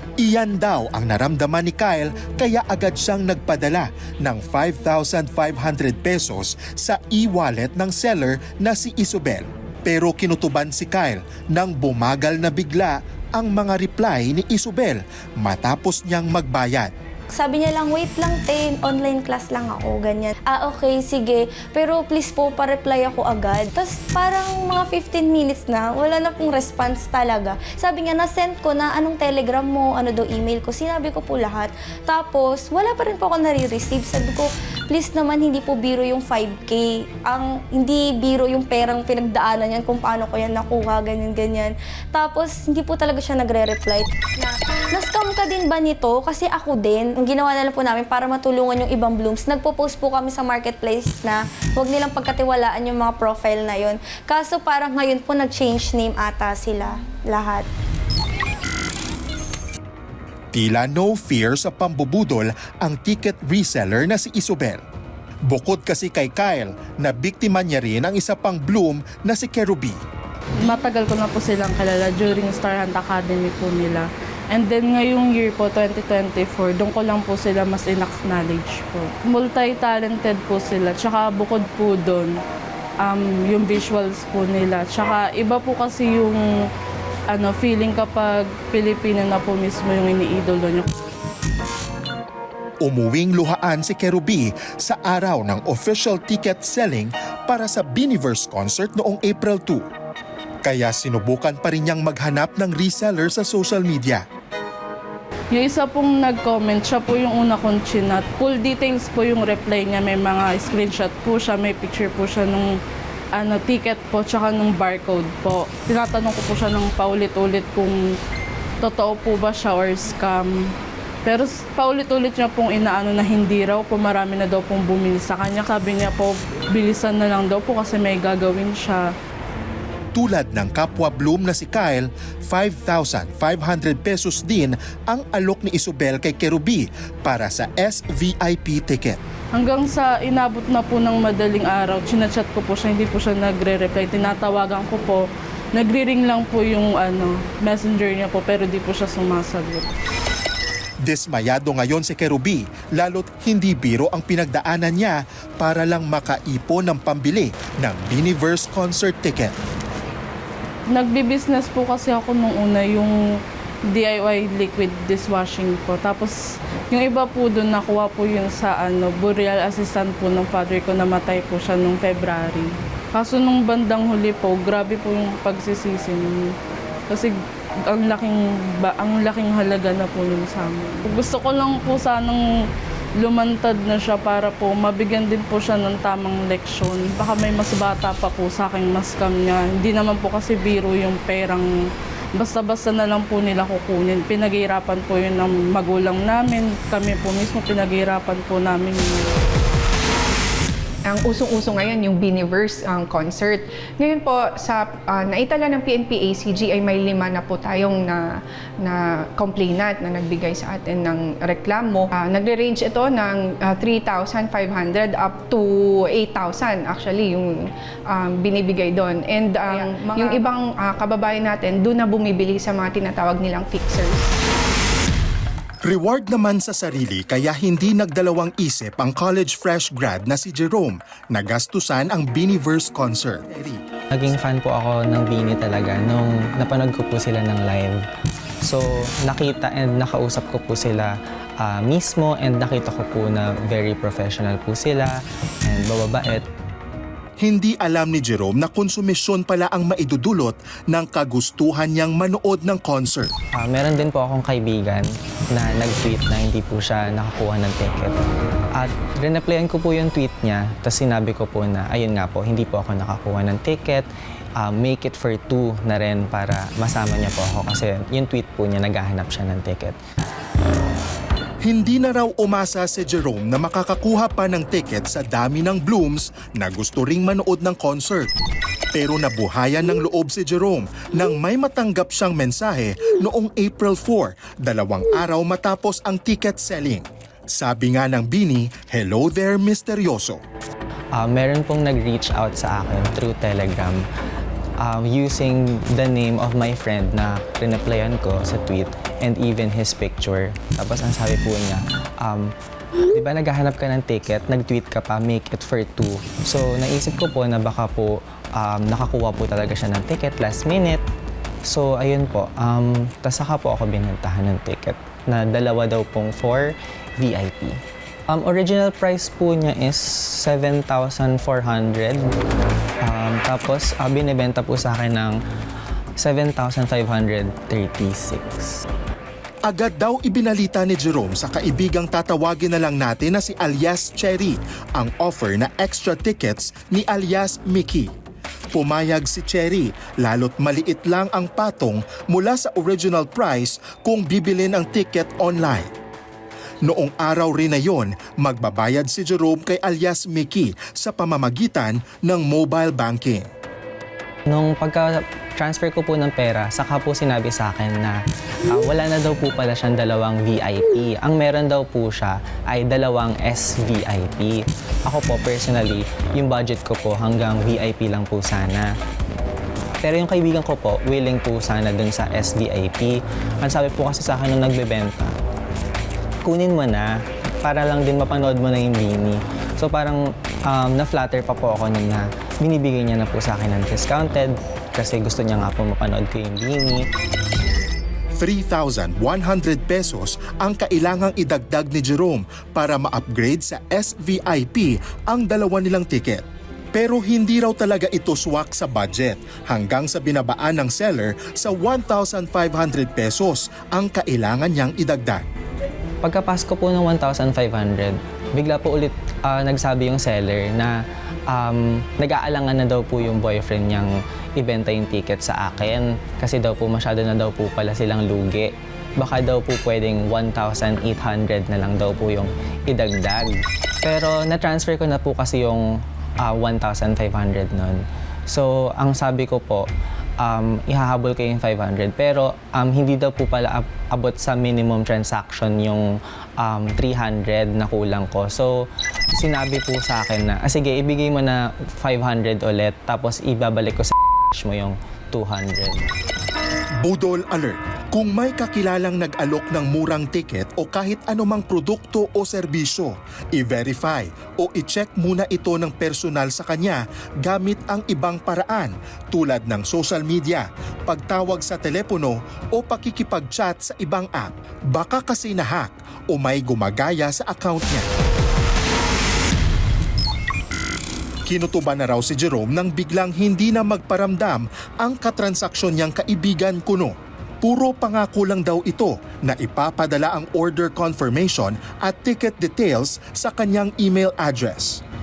Iyan daw ang naramdaman ni Kyle kaya agad siyang nagpadala ng 5,500 pesos sa e-wallet ng seller na si Isobel. Pero kinutuban si Kyle nang bumagal na bigla ang mga reply ni Isobel matapos niyang magbayad. Sabi niya lang, wait lang, te, online class lang ako, ganyan. Ah, okay, sige. Pero please po, pa-reply ako agad. Tapos parang mga 15 minutes na, wala na pong response talaga. Sabi niya, na-send ko na anong telegram mo, ano daw email ko. Sinabi ko po lahat. Tapos, wala pa rin po ako nare-receive. Sabi ko, please naman, hindi po biro yung 5K. Ang, hindi biro yung perang pinagdaanan yan kung paano ko yan nakuha, ganyan-ganyan. Tapos, hindi po talaga siya nagre-reply. Na, na-scam ka din ba nito? Kasi ako din, ang ginawa na lang po namin para matulungan yung ibang blooms, nagpo-post po kami sa marketplace na huwag nilang pagkatiwalaan yung mga profile na yon. Kaso parang ngayon po nag-change name ata sila lahat. Tila no fear sa pambubudol ang ticket reseller na si Isobel. Bukod kasi kay Kyle, na biktima niya rin ang isa pang bloom na si Kerubi. Matagal ko na po silang kilala during Star Hunt Academy po nila. And then ngayong year po, 2024, doon ko lang po sila mas in-acknowledge po. Multi-talented po sila. Tsaka bukod po doon, um, yung visuals po nila. Tsaka iba po kasi yung ano, feeling kapag Pilipino na po mismo yung iniidolo nyo. Umuwing luhaan si Kerubi sa araw ng official ticket selling para sa Biniverse concert noong April 2. Kaya sinubukan pa rin niyang maghanap ng reseller sa social media. Yung isa pong nag-comment, siya po yung una kong chinat. Full details po yung reply niya. May mga screenshot po siya, may picture po siya nung ano, ticket po, tsaka nung barcode po. Tinatanong ko po siya ng paulit-ulit kung totoo po ba siya or scam. Pero paulit-ulit niya pong inaano na hindi raw po, marami na daw pong bumili sa kanya. Sabi niya po, bilisan na lang daw po kasi may gagawin siya. Tulad ng kapwa Bloom na si Kyle, 5,500 pesos din ang alok ni Isobel kay Kerubi para sa SVIP ticket. Hanggang sa inabot na po ng madaling araw, chinachat ko po siya, hindi po siya nagre-reply. Tinatawagan ko po, nagri-ring lang po yung ano, messenger niya po, pero di po siya sumasagot. Dismayado ngayon si Kerubi, lalo't hindi biro ang pinagdaanan niya para lang makaipon ng pambili ng Biniverse concert ticket. Nagbi-business po kasi ako nung una, yung DIY liquid dishwashing po. Tapos yung iba po doon nakuha po yun sa ano, burial assistant po ng father ko namatay po siya nung February. Kaso nung bandang huli po, grabe po yung pagsisisi nun. Kasi ang laking ba, ang laking halaga na po nun sa amin. Gusto ko lang po sanang lumantad na siya para po mabigyan din po siya ng tamang leksyon. Baka may mas bata pa po sa aking maskam niya. Hindi naman po kasi biro yung perang basta-basta na lang po nila kukunin. Pinaghirapan po yun ng magulang namin. Kami po mismo pinaghirapan po namin yun. Ang usong-uso ngayon yung Biniverse ang concert. Ngayon po sa ah, naitala ng PNP ACG ay may lima na po tayong na na complainant na nagbigay sa atin ng reklamo. Ah, nagre-range ito ng ah, 3,500 up to 8,000 actually yung um, binibigay doon. And ang yung ibang ah, kababayan natin doon na bumibili sa mga tinatawag nilang fixers. Reward naman sa sarili kaya hindi nagdalawang isip ang college fresh grad na si Jerome na gastusan ang Biniverse concert. Naging fan po ako ng Bini talaga nung napanood ko po sila ng live. So, nakita and nakausap ko po sila ah, mismo and nakita ko po na very professional po sila and bababait. Hindi alam ni Jerome na konsumisyon pala ang maidudulot ng kagustuhan niyang manood ng concert. Ah, meron din po akong kaibigan na nag-tweet na hindi po siya nakakuha ng ticket. At reneplayan ko po yung tweet niya, tapos sinabi ko po na, ayun nga po, hindi po ako nakakuha ng ticket. Ah, make it for two na rin para masama niya po ako kasi yung tweet po niya, naghahanap siya ng ticket. Hindi na raw umasa si Jerome na makakakuha pa ng ticket sa dami ng blooms na gusto ring manood ng concert. Pero nabuhayan ng loob si Jerome nang may matanggap siyang mensahe noong April 4, dalawang araw matapos ang ticket selling. Sabi nga ng Bini, Hello there, misteryoso. Ah, meron pong nag-reach out sa akin through Telegram um, using the name of my friend na rinaplayan ko sa tweet and even his picture. Tapos ang sabi po niya, um, di ba naghahanap ka ng ticket, nag-tweet ka pa, make it for two. So naisip ko po na baka po um, nakakuha po talaga siya ng ticket last minute. So ayun po, um, tas saka po ako binentahan ng ticket na dalawa daw pong for VIP. Um, original price po niya is 7,400. Um, tapos, uh, binibenta po sa akin ng 7,536. Agad daw ibinalita ni Jerome sa kaibigang tatawagin na lang natin na si alias Cherry ang offer na extra tickets ni alias Mickey. Pumayag si Cherry, lalo't maliit lang ang patong mula sa original price kung bibilin ang ticket online. Noong araw rin na yon, magbabayad si Jerome kay alias Mickey sa pamamagitan ng mobile banking. Nung pagka-transfer ko po ng pera, saka po sinabi sa akin na ah, wala na daw po pala siyang dalawang VIP. Ang meron daw po siya ay dalawang SVIP. Ako po personally, yung budget ko po hanggang VIP lang po sana. Pero yung kaibigan ko po, willing po sana dun sa SVIP. Ang sabi po kasi sa akin nung nagbebenta, kunin mo na para lang din mapanood mo na yung Bini. So parang um, na-flatter pa po ako nun na binibigay niya na po sa akin ng discounted kasi gusto niya nga po mapanood ko yung Bini. 3,100 pesos ang kailangang idagdag ni Jerome para ma-upgrade sa SVIP ang dalawa nilang ticket. Pero hindi raw talaga ito swak sa budget hanggang sa binabaan ng seller sa 1,500 pesos ang kailangan niyang idagdag. Pagkapasko po ng 1,500, bigla po ulit ah, nagsabi yung seller na um, nag-aalangan na daw po yung boyfriend niyang ibenta yung ticket sa akin kasi daw po masyado na daw po pala silang lugi. Baka daw po pwedeng 1,800 na lang daw po yung idagdag. Pero na-transfer ko na po kasi yung ah, 1,500 nun. So, ang sabi ko po, um, ihahabol ko yung 500. Pero um, hindi daw po pala ab- abot sa minimum transaction yung um, 300 na kulang ko. So, sinabi po sa akin na, ah, sige, ibigay mo na 500 ulit, tapos ibabalik ko sa mo yung 200. Budol Alert. Kung may kakilalang nag-alok ng murang ticket o kahit anumang produkto o serbisyo, i-verify o i-check muna ito ng personal sa kanya gamit ang ibang paraan tulad ng social media, pagtawag sa telepono o pakikipag-chat sa ibang app. Baka kasi na-hack o may gumagaya sa account niya. Kinutuban na raw si Jerome nang biglang hindi na magparamdam ang katransaksyon niyang kaibigan kuno. Puro pangako lang daw ito na ipapadala ang order confirmation at ticket details sa kanyang email address.